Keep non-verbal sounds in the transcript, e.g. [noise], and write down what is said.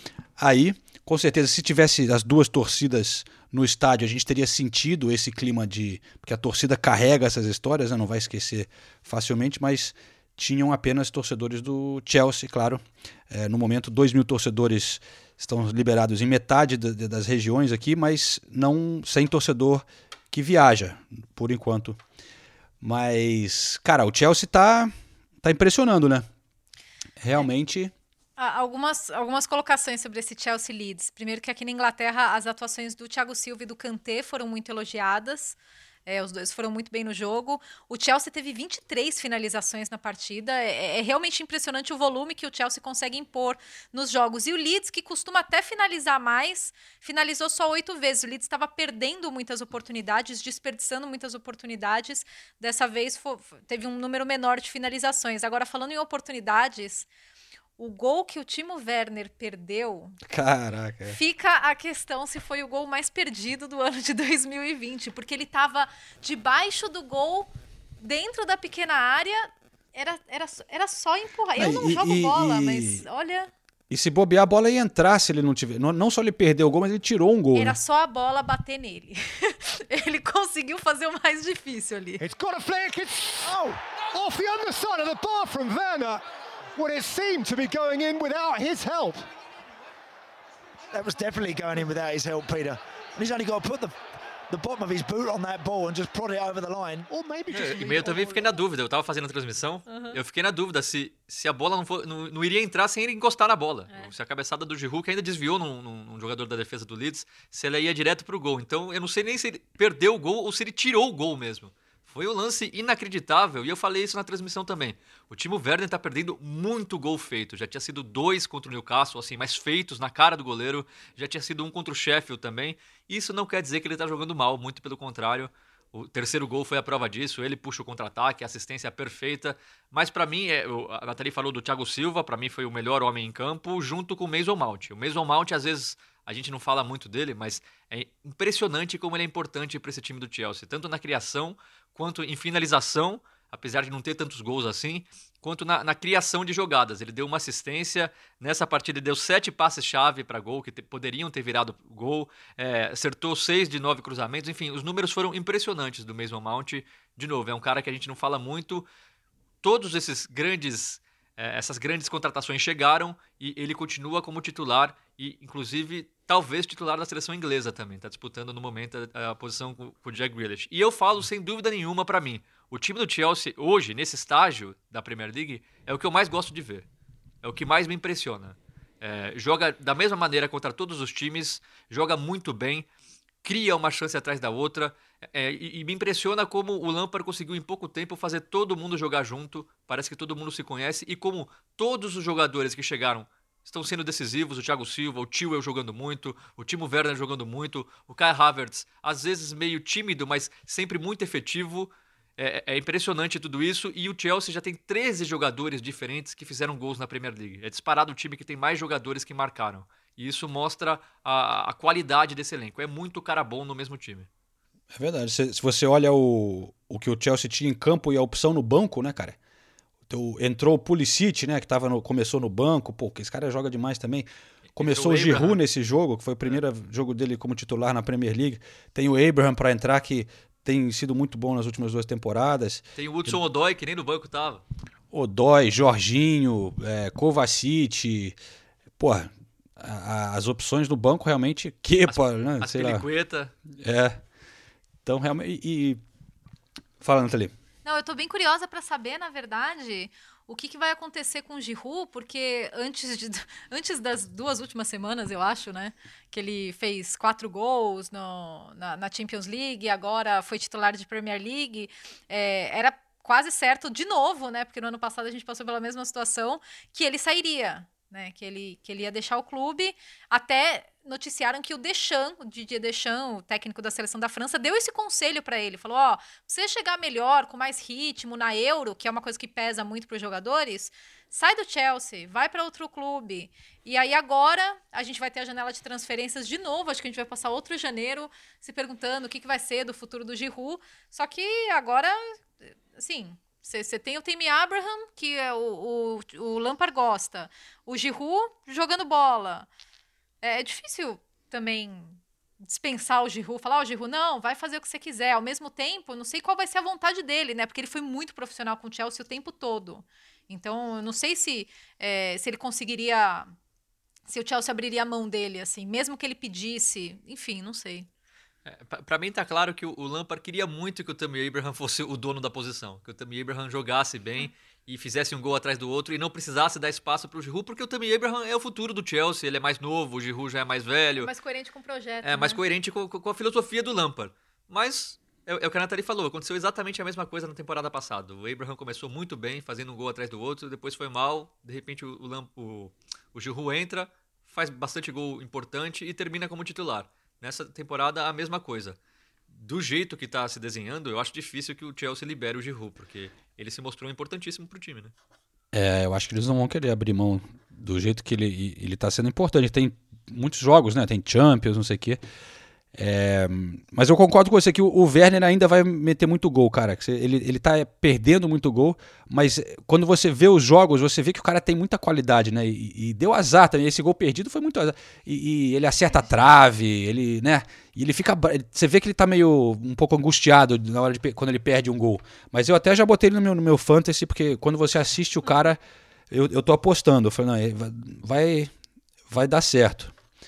aí. Com certeza, se tivesse as duas torcidas no estádio, a gente teria sentido esse clima de. Porque a torcida carrega essas histórias, né? não vai esquecer facilmente, mas tinham apenas torcedores do Chelsea, claro. É, no momento, 2 mil torcedores estão liberados em metade das regiões aqui, mas não sem torcedor que viaja, por enquanto. Mas, cara, o Chelsea tá, tá impressionando, né? Realmente. Algumas, algumas colocações sobre esse Chelsea Leeds. Primeiro que aqui na Inglaterra as atuações do Thiago Silva e do Kanté foram muito elogiadas. É, os dois foram muito bem no jogo. O Chelsea teve 23 finalizações na partida. É, é, realmente impressionante o volume que o Chelsea consegue impor nos jogos. E o Leeds, que costuma até finalizar mais, finalizou só oito vezes. O Leeds estava perdendo muitas oportunidades, desperdiçando muitas oportunidades. Dessa vez foi, teve um número menor de finalizações. Agora, falando em oportunidades o gol que o Timo Werner perdeu. Caraca. Fica a questão se foi o gol mais perdido do ano de [laughs] 2020, porque ele estava debaixo do gol, dentro da pequena área. Era, era, era só empurrar. Eu não e, jogo e, bola, e, mas olha. E se bobear, a bola ia entrar se ele não tiver. Não, não só ele perdeu o gol, mas ele tirou um gol. Era né? só a bola bater nele. [laughs] ele conseguiu fazer o mais difícil ali. It's got a flick. It's oh, off the underside of the bar from Werner. What it seemed to be going in without his help. That was definitely going in without his help, Peter. And he's only got to put the the bottom of his boot on that ball and just prod it over the line. Or maybe just É, E eu it também fiquei na dúvida, eu tava fazendo a transmissão, Uhum. eu fiquei na dúvida se, se a bola não, for, não, não iria entrar sem ele encostar na bola. É. Se a cabeçada do Giroud, que ainda desviou num, num- num jogador da defesa do Leeds, se ela ia direto pro gol. Então eu não sei nem se ele perdeu o gol ou se ele tirou o gol mesmo. Foi um lance inacreditável e eu falei isso na transmissão também. O Timo Werner tá perdendo muito gol feito. Já tinha sido dois contra o Newcastle, assim, mas feitos na cara do goleiro. Já tinha sido um contra o Sheffield também. Isso não quer dizer que ele tá jogando mal, muito pelo contrário. O terceiro gol foi a prova disso. Ele puxa o contra-ataque, assistência é perfeita. Mas pra mim, é, a Nathalie falou do Thiago Silva, pra mim foi o melhor homem em campo, junto com o Mason Mount. O Mason Mount, às vezes, a gente não fala muito dele, mas é impressionante como ele é importante para esse time do Chelsea, tanto na criação quanto em finalização, apesar de não ter tantos gols assim, quanto na, na criação de jogadas. Ele deu uma assistência, nessa partida ele deu sete passes-chave para gol, que te- poderiam ter virado gol, é, acertou seis de nove cruzamentos, enfim, os números foram impressionantes do Mason Mount. De novo, é um cara que a gente não fala muito, todos esses grandes eh, essas grandes contratações chegaram e ele continua como titular e inclusive talvez titular da seleção inglesa também está disputando no momento a, a posição com, com o Jack Grealish e eu falo sem dúvida nenhuma para mim o time do Chelsea hoje nesse estágio da Premier League é o que eu mais gosto de ver é o que mais me impressiona É, joga da mesma maneira contra todos os times joga muito bem cria uma chance atrás da outra. é, e, e me impressiona como o Lampard conseguiu em pouco tempo fazer todo mundo jogar junto. Parece que todo mundo se conhece e como todos os jogadores que chegaram estão sendo decisivos. O Thiago Silva, o Tio jogando muito, o Timo Werner jogando muito, o Kai Havertz às vezes meio tímido, mas sempre muito efetivo. É, é impressionante tudo isso. E o Chelsea já tem 13 jogadores diferentes que fizeram gols na Premier League. É disparado o time que tem mais jogadores que marcaram. E isso mostra a, a qualidade desse elenco. É muito cara bom no mesmo time. É verdade. Se, se você olha o, o que o Chelsea tinha em campo e a opção no banco, né, cara? Então, entrou o Pulisic, né, que tava no, começou no banco. Pô, que esse cara joga demais também. Começou o Giroud nesse jogo, que foi o primeiro jogo dele como titular na Premier League. Tem o Abraham para entrar, que tem sido muito bom nas últimas duas temporadas. Tem o Hudson Odoi, que nem no banco tava. Odói, Jorginho, é, Kovacic. Porra, a- a- as opções do banco realmente quepa, né? As Sei lá. Peliqueta. É. Então, realmente. E, e... Fala, Nathalie. Não, eu tô bem curiosa para saber, na verdade, o que, que vai acontecer com o Giroud, porque antes, de, [laughs] antes das duas últimas semanas, eu acho, né, que ele fez quatro gols no, na, na Champions League, agora foi titular de Premier League, é, era quase certo de novo, né, porque no ano passado a gente passou pela mesma situação, que ele sairia, né, que ele, que ele ia deixar o clube, até noticiaram que o Deschamps, o Didier Deschamps, o técnico da seleção da França, deu esse conselho para ele, falou, ó, você chegar melhor, com mais ritmo na Euro, que é uma coisa que pesa muito para os jogadores, sai do Chelsea, vai para outro clube. E aí agora a gente vai ter a janela de transferências de novo, acho que a gente vai passar outro janeiro se perguntando o que, que vai ser do futuro do Giroud. Só que agora, assim, você tem o Tammy Abraham, que é o, o, o Lampard gosta. O Giroud jogando bola. É, é difícil também dispensar o Giroud, falar, ó, Giroud, não, vai fazer o que você quiser. Ao mesmo tempo, não sei qual vai ser a vontade dele, né? Porque ele foi muito profissional com o Chelsea o tempo todo. Então, eu não sei se, é, se ele conseguiria... Se o Chelsea abriria a mão dele, assim, mesmo que ele pedisse. Enfim, não sei. É, pra mim tá claro que o, o Lampard queria muito que o Tammy Abraham fosse o dono da posição. Que o Tammy Abraham jogasse bem e fizesse um gol atrás do outro e não precisasse dar espaço pro Giroud, porque o Tammy Abraham é o futuro do Chelsea. Ele é mais novo, o Giroud já é mais velho. mais coerente com o projeto. É mais né? coerente com, com a filosofia do Lampard. Mas é, é o que a Nathalie falou, aconteceu exatamente a mesma coisa na temporada passada. O Abraham começou muito bem, fazendo um gol atrás do outro, depois foi mal, de repente o, o, Lamp- o, o Giroud entra, faz bastante gol importante e termina como titular. Nessa temporada, a mesma coisa. Do jeito que está se desenhando, eu acho difícil que o Chelsea libere o Giroud, porque ele se mostrou importantíssimo pro time, né? É, eu acho que eles não vão querer abrir mão do jeito que ele, ele tá sendo importante. Tem muitos jogos, né? Tem Champions, não sei o quê. É, mas eu concordo com você que o, o Werner ainda vai meter muito gol, cara. Ele, ele tá perdendo muito gol, mas quando você vê os jogos, você vê que o cara tem muita qualidade, né? E, e deu azar também. Esse gol perdido foi muito azar. E, e ele acerta a trave, ele, né? E ele fica. Você vê que ele tá meio um pouco angustiado na hora de quando ele perde um gol. Mas eu até já botei ele no meu, no meu fantasy, porque quando você assiste o cara, eu, eu tô apostando. Eu falei, não, vai, vai, vai dar certo.